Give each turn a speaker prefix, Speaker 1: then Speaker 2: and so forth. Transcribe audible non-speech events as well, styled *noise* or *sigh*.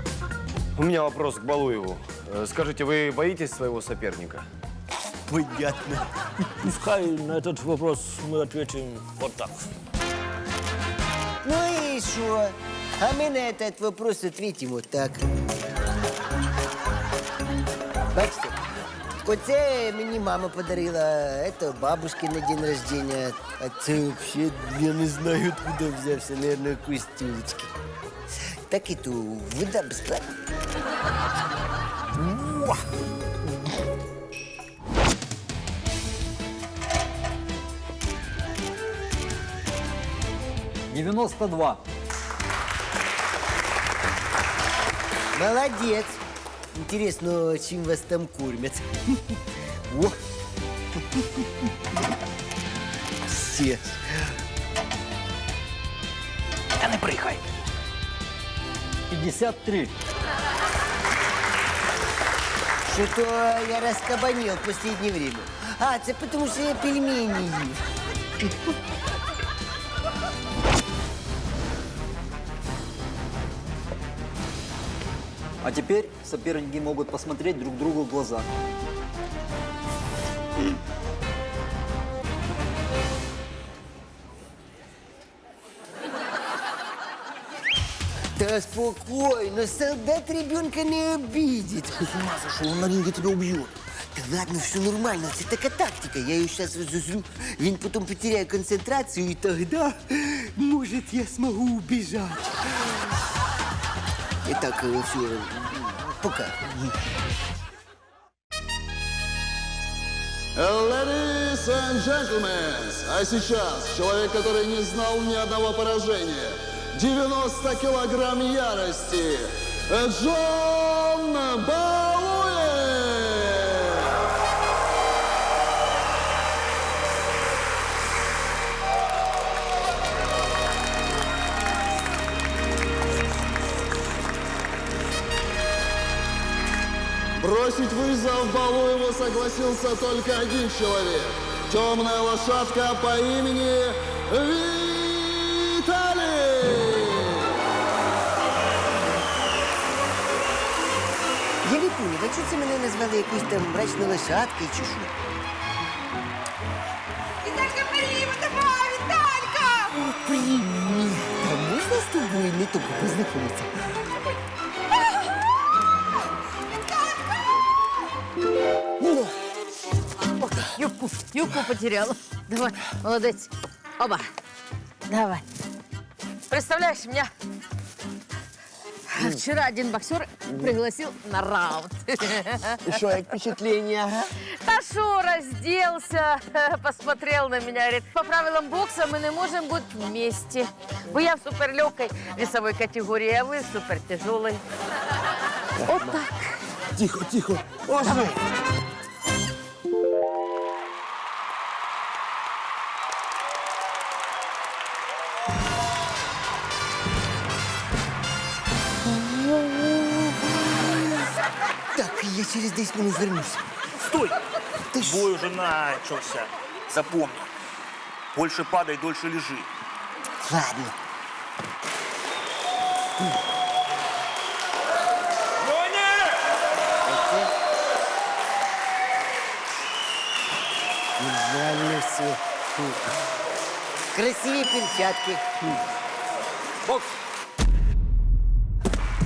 Speaker 1: У меня вопрос к Балуеву. Э, Скажите, вы боитесь своего соперника?
Speaker 2: Понятно.
Speaker 3: Пускай на этот вопрос мы ответим вот так.
Speaker 2: Ну и что? А мы на этот вопрос ответим вот так. Бачите, оце мені мама подарила, это бабушки на день рождения. А це вообще, я не знаю, откуда взявся, наверное, костюлечки. Так то, вода безплатна. Уа!
Speaker 3: 92.
Speaker 2: Молодец. Интересно, чем вас там кормят? *laughs* О! *laughs* Все.
Speaker 3: 53.
Speaker 2: Что-то я раскабанил в последнее время. А, это потому что я пельмени ем.
Speaker 4: А теперь соперники могут посмотреть друг другу в глаза.
Speaker 2: Да спокойно, солдат ребенка не обидит. С ума сошел, он на ринге тебя убьет. Да ладно, все нормально, это такая тактика. Я ее сейчас разозлю, він потом потеряю концентрацию, и тогда, может, я смогу убежать. Итак, все, пока.
Speaker 5: Ladies and gentlemen, а сейчас человек, который не знал ни одного поражения, 90 килограмм ярости, Джон Балуев! Бросить вызов Балуеву согласился только один человек. Темная лошадка по имени Виталий!
Speaker 2: Я не понял, це мене назвали якоюсь там мрачною лошадкою чи що?
Speaker 6: Виталька, привет, давай, Виталька!
Speaker 2: О, привіт! Та можна з тобою не тільки познайомитися? Ну,
Speaker 6: Юбку, юбку потеряла. Давай, молодец. Оба. Давай. Представляешь, меня вчера один боксер пригласил на раунд. *laughs*
Speaker 7: І що, як впечатлення, ага?
Speaker 6: Та що, разделся, *laughs* посмотрел на меня, говорит, по правилам бокса мы не можем быть вместе. Бо я в суперлегкой весовой категории, а вы в супертяжелой. Вот так.
Speaker 7: Тихо, тихо. Оже!
Speaker 2: Через 10 минут вернусь.
Speaker 8: Стой!
Speaker 2: Ты ж-
Speaker 8: Бой уже начался. Запомни. Больше падай, дольше лежи.
Speaker 2: Ладно. Идеально все. Красивые перчатки.
Speaker 3: Бокс.